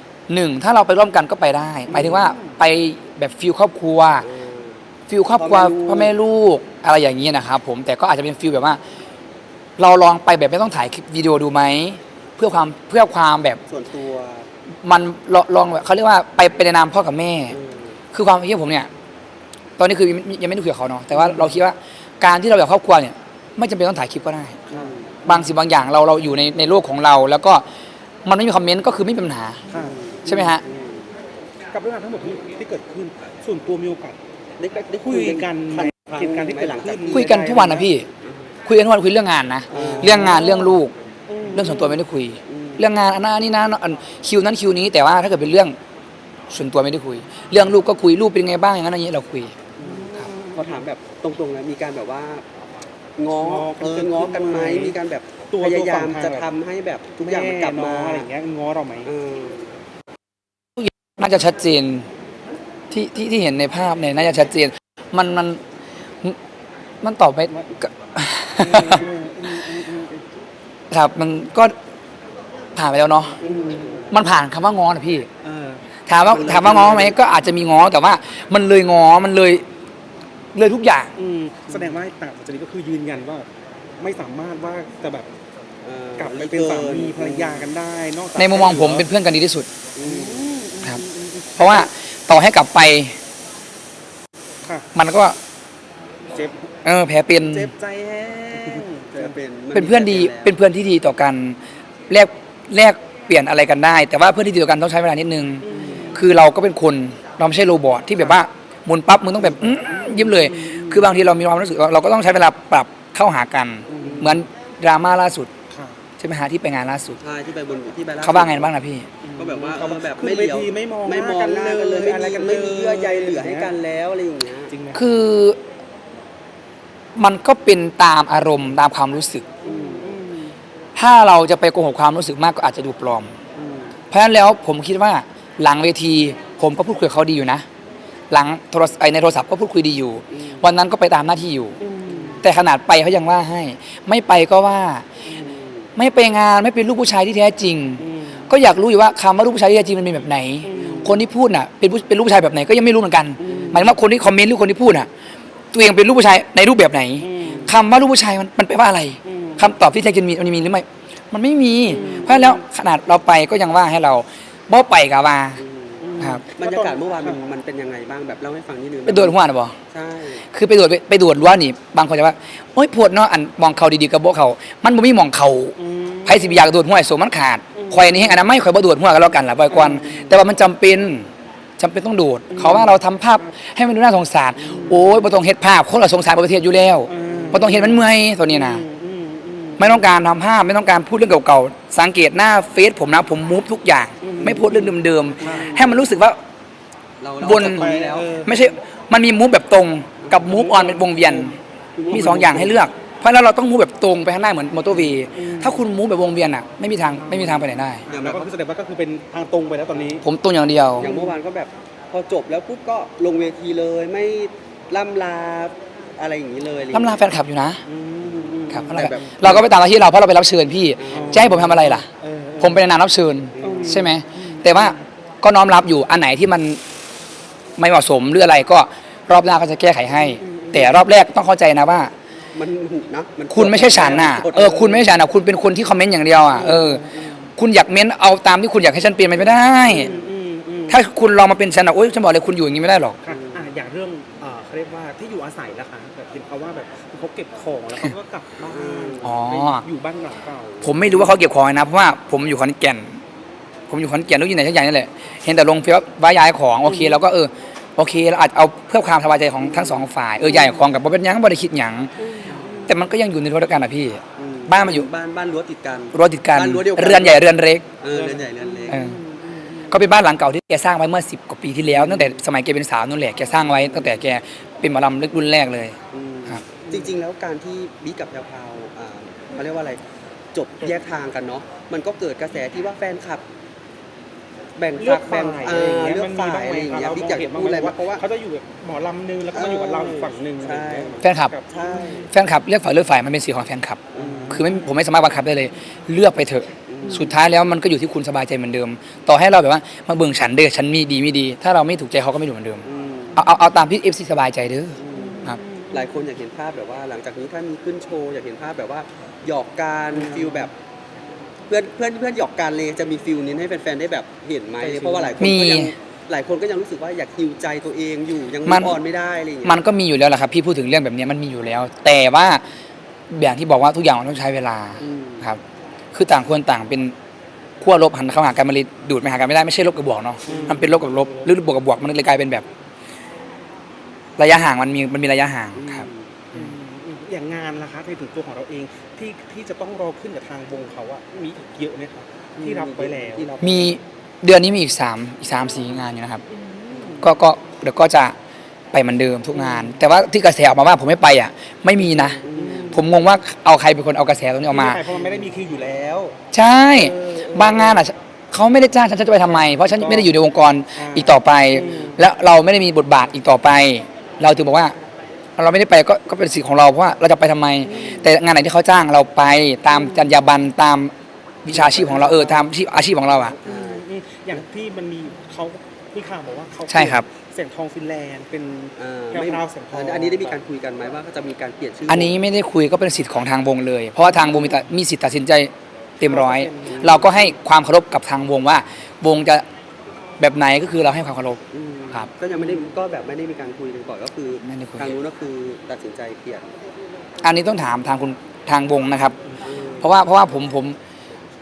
หนึ่งถ้าเราไปร่วมกันก็ไปได้หมายถึงว่าไปแบบฟิลครอบครัวอ่าฟิลครอบครัวพ่พ่ออแม่แม่ลูลูกอะไรอย่างนี้นะครับผมแต่ก็อาจจะเป็นฟิลแบบว่า เราลองไปแบบไม่ต้องถ่ายคลิปวิดีโอดูไหมเพื่อความเพื่อความแบบส่วนตัวมันลองลองแบบเขาเรียกว่าไปไปในนามพ่อกับแม่ อืมคือความคิดผมเนี่ย ตอนนี้คือยังยังไม่ได้คุยกับเขาเนาะแต่ว่าเราคิดว่าการที่เราแบบครอบครัวเนี่ย ไม่จำเป็นต้องถ่ายคลิปก็ได้ อืมบางสิ่งบางอย่างเราเราอยู่ในในโลกของเรา แล้วก็มันไม่มีคอมเมนต์ก็คือไม่มีปัญหา ค่ะใช่ไหมฮะ อืมกับเรื่องราวทั้งหมดที่ที่เกิดขึ้น ส่วนตัวมีโอกาสได้ได้ได้คุยกันไหมครั้งเหตุการณ์ที่เกิดหลังขึ้จากนที่คุยกันทุกวันนะพี่ คุยกันทุกวันคุยเรื่องงานนะอ่าเรื่องงานเรื่องลูกอืมเรื่องส่วนตัวไม่ได้คุยอืมเรื่องงานอันนั้นอันนี้นะอันคิวนั้นคิวนี้แต่ว่าถ้าเกิดเป็นเรื่องส่วนตัวไม่ได้คุย เรื่องลูกก็คุยลูกเป็นไงบ้างอย่างนั้นอย่างนี้เราคุยขอถามแบบตรงๆนะมีการแบบว่าง้อเออง้อกันไหม มีการแบบตัวพยายามตัวฝั่งจะทางทำให้แบบทุกอย่างมันกลับมาแน้องอะไรอย่างเงี้ยง้อเราไหม เออ น่าจะชัดเจนที่ที่ที่เห็นในภาพเนี่ยน่าจะชัดเจน มันมันมันตอบไม่ก็ ครับมันก็ผ่านไปแล้วเนาะอืมมันผ่านคำว่าง้อนะพี่ เออ ถามว่าถามว่าง้อไหมก็อาจจะมีง้อแต่ว่า มันเลยง้อมันเลย เลยทุกอย่าง อืมแสดงว่าต่างจากนี้ก็คือยืนยันว่า ไม่สามารถว่าจะแบบเออกลับไปเป็นสามีภรรยากันได้นอกจากในมุมมองผมเป็นเพื่อนกันดีที่สุด อืมครับ เพราะว่าต่อให้กลับไป ค่ะมันก็เจ็บเออแผลเป็นเจ็บใจแห้ง จะเป็นเป็นเพื่อนดีเป็นเพื่อนที่ดีต่อกันแลกแลกเปลี่ยนอะไรกันได้ แต่ว่าเพื่อนที่ดีต่อกันต้องใช้เวลานิดนึง คือเราก็เป็นคนเราไม่ใช่โรบอทที่แบบว่าหมุนปั๊บมึงต้องแบบอื้อยิ้มเลย คือบางทีเรามีความรู้สึกว่าเราก็ต้องใช้เวลาปรับเข้าหากัน เหมือนดราม่าล่าสุดค่ะใช่ไหมฮะที่ไปงานล่าสุด ใช่ที่ไปบนที่ไปล่เขาว่าไงบ้างนะพี่ ก็แบบว่าเออแบบขึ้นไม่เวเหลียวทีไม่มองไม่มองหน้ากันเลยอะไรกันไม่มีเยื่อใยเหลือให้กันแล้วอะไรอย่างเงี้ย จริงไหม คือ มันก็เป็นตามอารมณ์ตามความรู้สึกอืมถ้าเราจะไปโกหกความรู้สึกมากก็อาจจะดูปลอมอืมเพราะฉะนั้นแล้วผมคิดว่าหลังเวทีผมก็พูดคุยกับเขาดีอยู่นะ หลังโทรศัพท์ไอ้ในโทรศัพท์ก็พูดคุยดีอยู่ วันนั้นก็ไปตามหน้าที่อยู่ แต่ขนาดไปเขายังว่าให้ ไม่ไปก็ว่า ไม่ไปงานไม่เป็นลูกผู้ชายที่แท้จริง ก็อยากรู้อยู่ว่าคำว่าลูกผู้ชายที่แท้จริงมันเป็นแบบไหน คนที่พูดน่ะเป็นผู้เป็นลูกผู้ชายแบบไหนก็ยังไม่รู้เหมือนกัน หมายถึงว่าคนที่คอมเมนต์หรือคนที่พูดน่ะ ตัวเองเป็นลูกผู้ชายในรูปแบบไหนอืมคำว่าลูกผู้ชายมันมันแปลว่าอะไรอืมคำตอบที่แท้จริงมีมันมีหรือไม่ มันไม่มี เพราะฉะนั้นแล้วขนาดเราไปก็ยังว่าให้เราบ่ไปกับว่าครับบรรยากาศเมื่อวานมันมันเป็นยังไงบ้างแบบเล่าให้ฟังนิดนึงไปโดนหัวนะบอใช่คือไปโดดไปไปโดดรั้วนี่ บางคนจะว่าโอ๊ยปวดเนาะอันมองเขาดีๆกับโบเขา มันบ่มีมองเขาอืมไผสิบอยากโดดหัวไอ้โสมันขาดอืมคอยอันนี้ให้อันนั้นไม่คอยบ่โดดหัวกันแล้วกันล่ะบ่อยกวนแต่ว่ามันจำเป็น จำเป็นต้องโดดเขาว่าเราทำภาพให้มันดูน่าสงสาร โอ้ยบ่ต้องเฮ็ดภาพ คนเราสงสารประเทศอยู่แล้วอืมบ่ต้องเฮ็ดมันเมื่อยตัวนี้นะอืมอืม ไม่ต้องการทำภาพไม่ต้องการพูดเรื่องเก่าๆ สังเกตหน้าเฟซผมนะผมมูฟทุกอย่าง อืม ไม่พูดเรื่องเดิมๆ ให้มันรู้สึกว่า เราเราบน จากตรงนี้แล้ว เออ ไม่ใช่ มันมีมูฟแบบตรงกับมูฟออนเป็นวงเวียน มีสองอย่างให้เลือก เพราะฉะนั้นเราต้องมูฟแบบตรงไปข้างหน้าเหมือนมอเตอร์เวย์อืมถ้าคุณมูฟแบบวงเวียนอะไม่มีทางไม่มีทางไปไหนได้ อย่างแบแล้วบก็คือแสดงว่าก็คือเป็นทางตรงไปแล้วตอนนี้ ผมตรงอย่างเดียว อย่างเมื่อวานก็แบบพอจบแล้วปุ๊บก็ลงเวทีเลยไม่ล่ำลาอะไรอย่างนี้เลยอะไรอย่งล่ำเงี้ยลาแฟนคลับอยู่นะอืมอืมครับแต่แบบ เราก็ไปตามหน้าที่เราเพราะเราไปรับเชิญพี่อ๋อ จะให้ผมทำอะไรล่ะ เออเออ ผมเป็นนานรับเชิญอืม ใช่ไหมแต่ว่าก็น้อมรับอยู่อันไหนที่มันไม่เหมาะสมหรืออะไรก็รอบหน้าก็จะแก้ไขให้ แต่รอบแรกต้องเข้าใจนะว่า มันนะมันคุณไม่ใช่ฉันน่ะกดเออคุณไม่ใช่ฉันน่ะคุณเป็นคนที่คอมเมนต์อย่างเดียวอะเออคุณอยากเม้นเอาตามที่คุณอยากให้ฉันเป็นมันไม่ได้ อืมอืมอืมถ้าคุณลองมาเป็นฉันอะโอ๊ยฉันบอกเลยคุณอยู่อย่างนี้ไม่ได้หรอก ค่ะอะอย่างเรื่องเอ่อเขาเรียกว่าที่อยู่อาศัยนะคะแบบเห็นเขาว่าแบบเขาเก็บของแล้วเขาก็กลับบ้านอ๋อ ไปอยู่บ้านหลังเก่าผมไม่รู้ว่าเขาเก็บของไว้นะเพราะว่าผมอยู่ขอนแก่น ผมอยู่ขอนแก่นรู้อยู่ไหนสักอย่างนี่แหละเห็นแต่ลงเฟซว่าย้ายของโอเคเราก็เออ โอเคเราอาจเอาเพื่อความสบายใจของทั้งสองฝ่ายเออย้ายของกับบ่เป็นหยังบ่ได้คิดหยังแต่มันก็ยังอยู่ในรั้วเดียวกันอะพี่ อืมบ้านมันอยู่ บ้านบ้านรั้วติดกัน รั้วติดกันบ้านรั้วเดียวกัน เรือนใหญ่เรือนเล็กเออเรือนใหญ่เรือนเล็กเออก็เป็นบ้านหลังเก่าที่แกสร้างไว้เมื่อสิบกว่าปีที่แล้วตั้งแต่สมัยแกเป็นสาวนู่นแหละแกสร้างไว้ตั้งแต่แกเป็นหมอลำรุ่นแรกเลย มครับ จริง ๆ แล้วการที่บิ๊กกับแพรวพราวอ่าเขาเรียกว่าอะไรจบแยกทางกันเนาะมันก็เกิดกระแสที่ว่าแฟนคลับ แบ่งเลืฝัอกกแบ่งฝ่ายอ่าอะไรอย่างเงี้ยเลือมักนมีฝ่ายบ้างอะไรไหมอย่างเงี้ยคะบิ๊กอยากเห็จะนบ้างพูดไหมอะไรว่าเพราะว่า เขาจะอยู่แบบหมอลำนึงแล้วก็มาอยู่กับเราอีกฝั่งหนึ่งอะไรอย่างเงี้ยใช่แฟนคลับกับ ใช่ แฟนคลับเลือกฝ่ายเลือกฝ่ายมันเป็นสิทธิ์ของแฟนคลับอืมคือไม่ผมไม่สามารถบังคับได้เลย เลือกไปเถอะอืมสุดท้ายแล้วมันก็อยู่ที่คุณสบายใจเหมือนเดิม ต่อให้เราแบบว่ามาเบิ่งฉันเด้อฉันมีดีไม่ดี ถ้าเราไม่ถูกใจเขาก็ไม่ดูเหมือนเดิมอืมเอาเอาเอาตามที่เอฟซีสบายใจเด้อ ครับ หลายคนอยากเห็นภาพแบบว่า หลังจากนี้ถ้ามีขึ้นโชว์อยากเห็นภาพแบบว่าหยอกการฟิลแบบ เพื่อนเพื่อนเพื่อนหยอกการเลยจะมีฟิลนี้ให้แฟนๆได้แบบเห็นไหมเพราะว่าหลายคนมีก็ยังหลายคนก็ยังรู้สึกว่าอยากฮิวใจตัวเองอยู่ยังมัมุนออนไม่ได้อะไรอย่างเงี้ยมันก็มีอยู่แล้วแหละครับพี่พูดถึงเรื่องแบบนี้มันมีอยู่แล้ว แต่ว่าอย่างที่บอกว่าทุกอย่างมันต้องใช้เวลาอืมครับ คือต่างคนต่างเป็นขั้วลบหันเข้าหากันมันเลยดูดไปหากันไม่ได้ไม่ใช่ลบกับบวกเนาะอืมมันเป็นลบกับลบหรือบวกกับบวกมันเลยกลายเป็นแบบ ระยะห่างมันมีมันมีระยะห่างครับ อืมอืมอย่างงานล่ะคะในถึงตัวของเราเองที่ที่จะต้องรอขึ้นกับทางวงเขาอะมีอีกเยอะไหมครับที่รับไว้แล้วที่รับมีเดือนนี้มีอีกสามอีกสามสี่งานอยู่นะครับ ก็ก็เดี๋ยวก็จะไปเหมือนเดิมทุกงาน แต่ว่าที่กระแสออกมาว่าผมไม่ไปอะ ไม่มีนะอืมผมงงว่าเอาใครเป็นคนเอากระแสตรงนี้ออกมาไใช่เพราะมันไม่ได้มีคิวอยู่แล้ว ใช่เออเออบางงานอะเขาไม่ได้จ้างฉันฉันจะไปทำไม เพราะฉันถูกต้องไม่ได้อยู่ในองค์กรอ่าอีกต่อไปอืมแล้วเราไม่ได้มีบทบาทอีกต่อไป เราถึงบอกว่า เราไม่ได้ไปก็ก็เป็นสิทธิ์ของเราเพราะว่าเราจะไปทำไม แต่งานไหนที่เขาจ้างเราไปตามจรรยาบรรณตามวิชาชีพของเราเออตามที่อาชีพของเราอะ อืมอืมอย่างที่มันมีเขาพี่ข่าวบอกว่าเขาใช่ครับ เสียงทองฟินแลนด์เป็นอ่าแพรวไม่พราวแสงทองอันนี้ได้มีการคุยกันไหมว่าจะมีการเปลี่ยนชื่ออั อันนี้ไม่ได้คุยก็เป็นสิทธิ์ของทางวงเลย เพราะว่าทางวงมีแต่มีสิทธิ์ตัดสินใจเต็มร้อย เราก็ให้ความเคารพกับทางวงว่า วงจะแบบไหนก็คือเราให้ความเคารพ อืม ครับก็ยังไม่ได้ก็แบบไม่ได้มีการคุยกันก่อนก็คือไม่ได้คุย ทางนู้นก็คือตัดสินใจเปลี่ยนอันนี้ต้องถามทางคุณทางวงนะครับ อืม เพราะว่าเพราะว่าผมผม